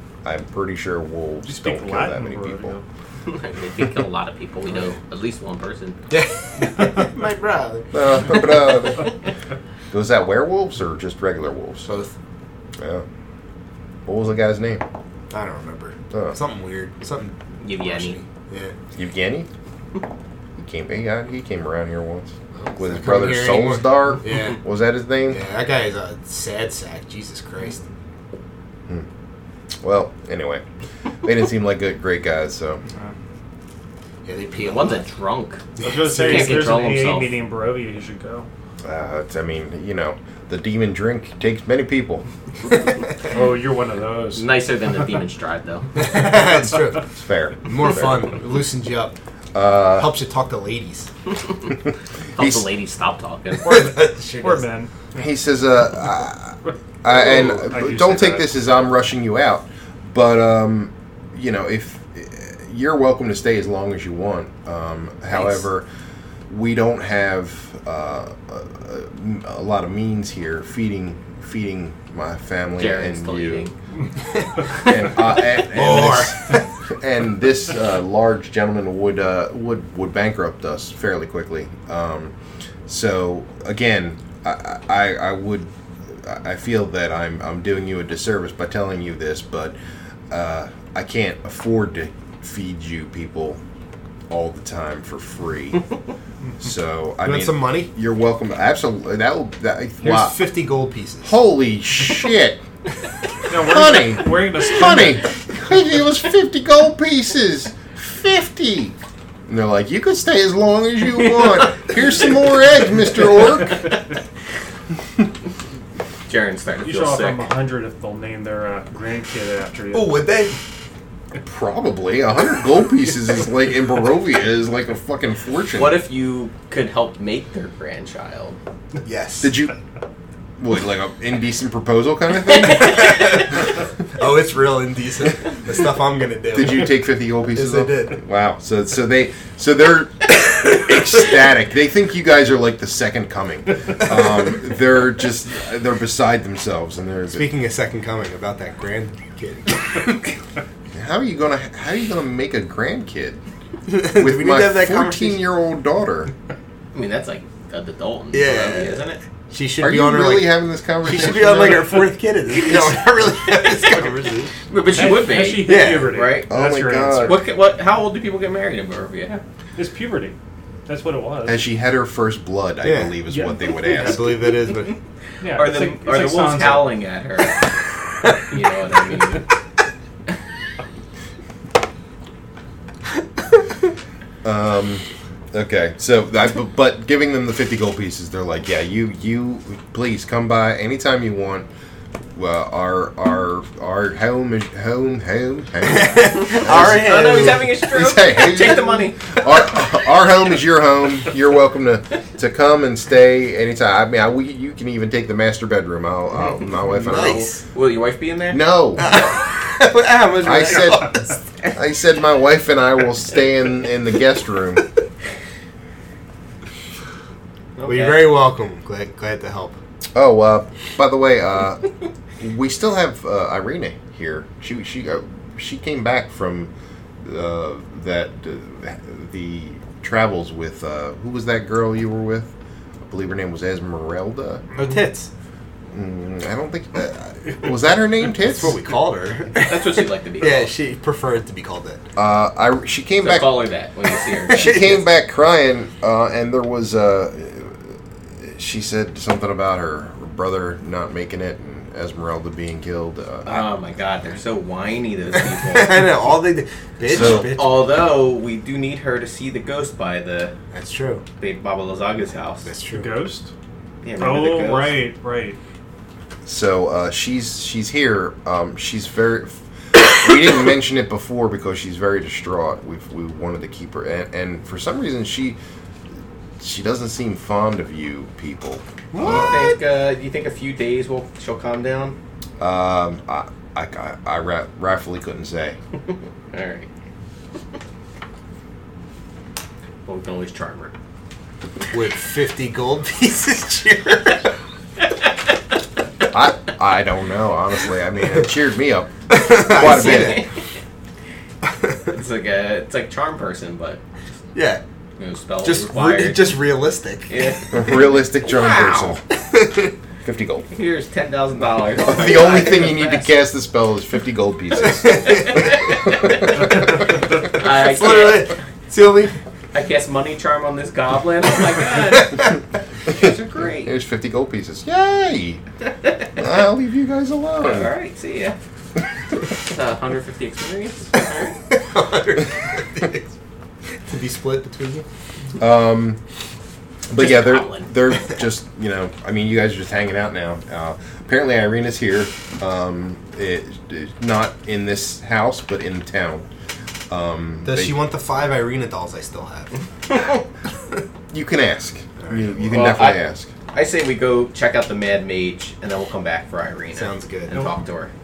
I'm pretty sure You wolves speak don't kill that Latin many already, people. though. it's wolves. I mean, they kill a lot of people. We know at least one person. Yeah, my brother. Uh, but, uh, was that werewolves or just regular wolves? Both. Yeah. What was the guy's name? I don't remember. Uh, Something weird. Something. Yevgeny. Yeah. Evgeny? He came. He, got, he came around here once with I his couldn't brother hear anymore. Solsdar. Yeah. Was that his name? Yeah, that guy is a sad sack. Jesus Christ. Well, anyway, they didn't seem like good, great guys. So Yeah, they pee The a one's lot. a drunk. I was going to say, can't if there's control an AA himself. meeting in Barovia, he should go. uh, it's, I mean, you know, the demon drink takes many people. Oh, you're one of those. Nicer than the Demon's Stride, though. it's true. It's fair. More Fair. fun. It loosens you up. Uh, Helps you talk to ladies. Help the ladies stop talking. Sure Poor does. men. he says, uh, uh, I, and Ooh, Oh, I do don't say take that. this as I'm rushing you out, but um, you know, if you're welcome to stay as long as you want. Um, however, we don't have uh, a, a lot of means here feeding feeding my family Jared's and still you. eating. and, uh, and, More. and this, and this uh, large gentleman would uh, would would bankrupt us fairly quickly. Um, so again, I, I I would I I feel that I'm I'm doing you a disservice by telling you this, but uh, I can't afford to feed you people all the time for free. so I You mean, want some money? you're welcome. Absolutely, that will that Here's wow. 50 gold pieces. Holy shit! No, we're Honey. Gonna, we're gonna spend Honey, it was 50 gold pieces. 50. And they're like, you can stay as long as you want. Here's some more eggs, Mr. Orc. Jaren's starting to You feel show off sick. Oh, them a hundred if they'll name their uh, grandkid after you. Oh, would they? Probably a hundred gold pieces is like in Barovia is like a fucking fortune. What if you could help make their grandchild? Yes. did you? What, like an indecent proposal kind of thing? Oh, it's real indecent. the stuff I'm gonna do. did you take fifty gold pieces? Yes, I off? did. Wow. So so they so they're ecstatic. They think you guys are like the second coming. Um, they're just they're beside themselves and they're Speaking of second coming, about that grandkid. How are you gonna How are you gonna make a grandkid Do with we need to have my that fourteen conversation? year old daughter? I mean, that's like an adult, in Yeah. Barovia, isn't it? She should Are be you on her. really like, having this she conversation? should be on like now? her fourth kid. At this. no, we're not really having this conversation. But but she Has- would be. has she hit Yeah, puberty? right? Oh That's my your God. answer. What? ca- What? How old do people get married in Barovia? Yeah, it's puberty. That's what it was. Has she had her first blood? I Yeah. believe is Yeah. what they would I ask. believe that is, but yeah, Are it's the like- it's are like the wolves Sansa. howling at her? you know what I mean. Um, okay, so I, bu- but giving them the fifty gold pieces, they're like, yeah, you you please come by anytime you want. Well, our our our home is home home home. our Oh no, he's having a stroke. Hey, hey, Take the you- money. our, our home is your home. You're welcome to, to come and stay anytime. I mean, I, we, you can even take the master bedroom. I'll, I'll, my wife and nice. Will your wife be in there? I. will No, How much I money? said I said my wife and I will stay in, in the guest room. Well, you're very welcome. Glad, glad to help. Oh, uh, by the way, uh, we still have uh, Irina here. She she uh, she came back from uh, that uh, the travels with uh, who was that girl you were with? I believe her name was Esmeralda. No tits. Mm, I don't think uh, was that her name. Tits. That's what we called her. That's what she'd like to be. yeah, called. she preferred to be called that. Uh, I she came So back. call her that when you see her. She came back crying, uh, and there was Uh, she said something about her, her brother not making it and Esmeralda being killed. Uh, Oh my god, they're so whiny those I people. know all they do. Bitch, So- Oh. bitch. Although we do need her to see the ghost by the That's true. Big Baba Lazaga's house. That's The true. ghost? Yeah, remember the Oh, ghost? right, right. so uh, she's she's here. Um, she's very. we didn't mention it before because she's very distraught. We we wanted to keep her, and, and for some reason she she doesn't seem fond of you people. Do you think? Uh, do you think a few days will she'll calm down? Um, I I I, I ra- rightfully couldn't say. All right. Well, we can always charm her. With 50 gold pieces, cheer. I I don't know, honestly. I mean, it cheered me up quite a see bit. it's like a it's like charm person, but Yeah, you know, spells just required. re- just realistic. yeah. A realistic charm Wow. person. Fifty gold. Here's ten thousand dollars. The only thing you need to cast the spell is fifty gold pieces. I That's literally cast, it's the only. I cast money charm on this goblin. Oh my god, these are great. Here's fifty gold pieces. Yay! I'll leave you guys alone. All right, see ya. Uh, 150 experience. All right. to be split between you. Um, but Just yeah, they're growling. they're just you know, I mean, you guys are just hanging out now. Uh, apparently, Irina's here. Um, it, it- not in this house, but in town. Um, Does they- she want the five Irina dolls I still have? You can ask. You, you can Well, definitely I- ask. I say we go check out the Mad Mage, and then we'll come back for Irene. Sounds good. And talk to her.